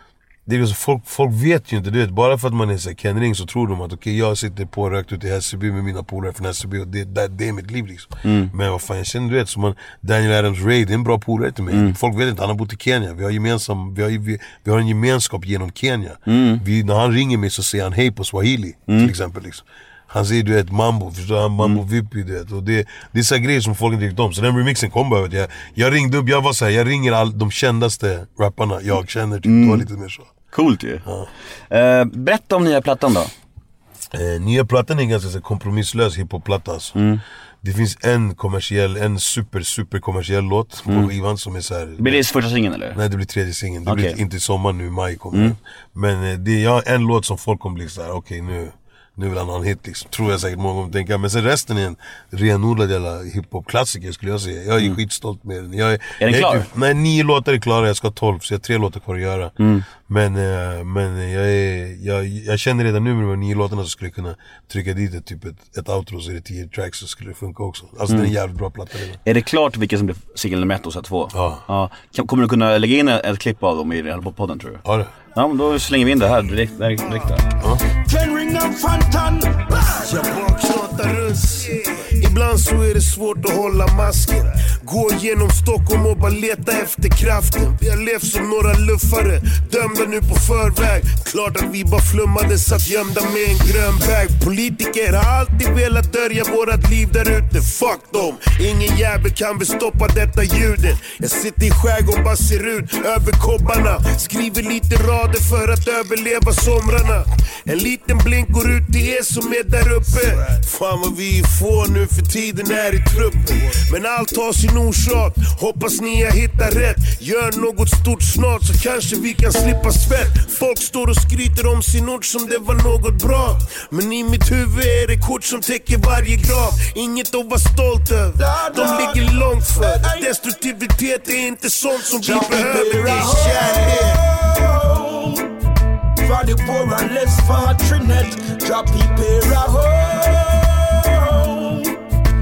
det är liksom, folk, folk vet ju inte, du vet bara för att man är så här Ken Ring så tror de att okej jag sitter på rökt ute i Hässelby med mina polare från Hässelby och det, det, det är mitt liv liksom. Men vad fan jag känner du vet, som man, Daniel Adams Ray, det är en bra polare till mig. Folk vet inte, han har bott i Kenya, vi har, gemensam, vi har, vi, vi har en gemenskap genom Kenya. Vi, När han ringer mig så säger han hej på swahili till exempel liksom han säger du vet mambo, förstår? Han mambo vippi du vet. Och det, det är så grejer som folk inte riktigt om. Så den remixen kom bara vet jag, jag ringde upp, jag var såhär, jag ringer all, de kändaste rapparna jag känner typ, det var lite mer så. Coolt ju. Eh, berätta om nya plattan då. eh, Nya plattan är ganska så kompromisslös hiphop-platta alltså. Det finns en kommersiell, en super super kommersiell låt på skivan som är såhär Blir det första singeln eller? Nej det blir tredje singeln, det Okej. blir inte i sommar nu i maj kommer den. Men eh, det, jag har en låt som folk kommer bli såhär, okej nu nu vill han ha en hit liksom, tror jag säkert många kommer tänka Men sen resten är en renodlad jävla hiphop-klassiker skulle jag säga Jag är skitstolt med den jag Mm. Är den jag klar? typ- Nej nio låtar är klara, jag ska ha tolv så jag har tre låtar kvar att göra Mm. Men, eh, men jag, är, jag, jag känner redan nu med de här nio låtarna så skulle jag kunna trycka dit ett, typ ett, ett outro så är det tio tracks så skulle det funka också Alltså Mm. det är en jävligt bra platta redan Är det klart vilken som blir singel nummer ett och så två? Ja. Kan- Kommer du kunna lägga in ett klipp av dem i podden tror du? Ja det Ja men då slänger vi in det här direkt, direkt, direkt där. Fantan. Jag russ. Ibland så är det svårt att hålla masken. Gå genom Stockholm och bara leta efter kraften. Vi har levt som några luffare Dömda nu på förväg. Klart att vi bara flummade satt gömda med en grön bag. Politiker har alltid velat dölja vårat liv där ute. Fuck dem. Ingen jävel kan väl stoppa detta ljudet Jag sitter i skärgården bara ser ut över kobbarna. Skriver lite rader för att överleva somrarna. En liten blink går ut till er som är där uppe. Fan vad vi är få nu för tiden är i truppen Men allt har sin orsak. Hoppas ni har hittat rätt. Gör något stort snart så kanske vi kan slippa svett. Folk står och skryter om sin ort som det var något bra. Men i mitt huvud är det kort som täcker varje grav. Inget att vara stolt över. De ligger långt för. Destruktivitet är inte sånt som vi behöver, det är kärlek For the poor and less fortunate, drop people a home.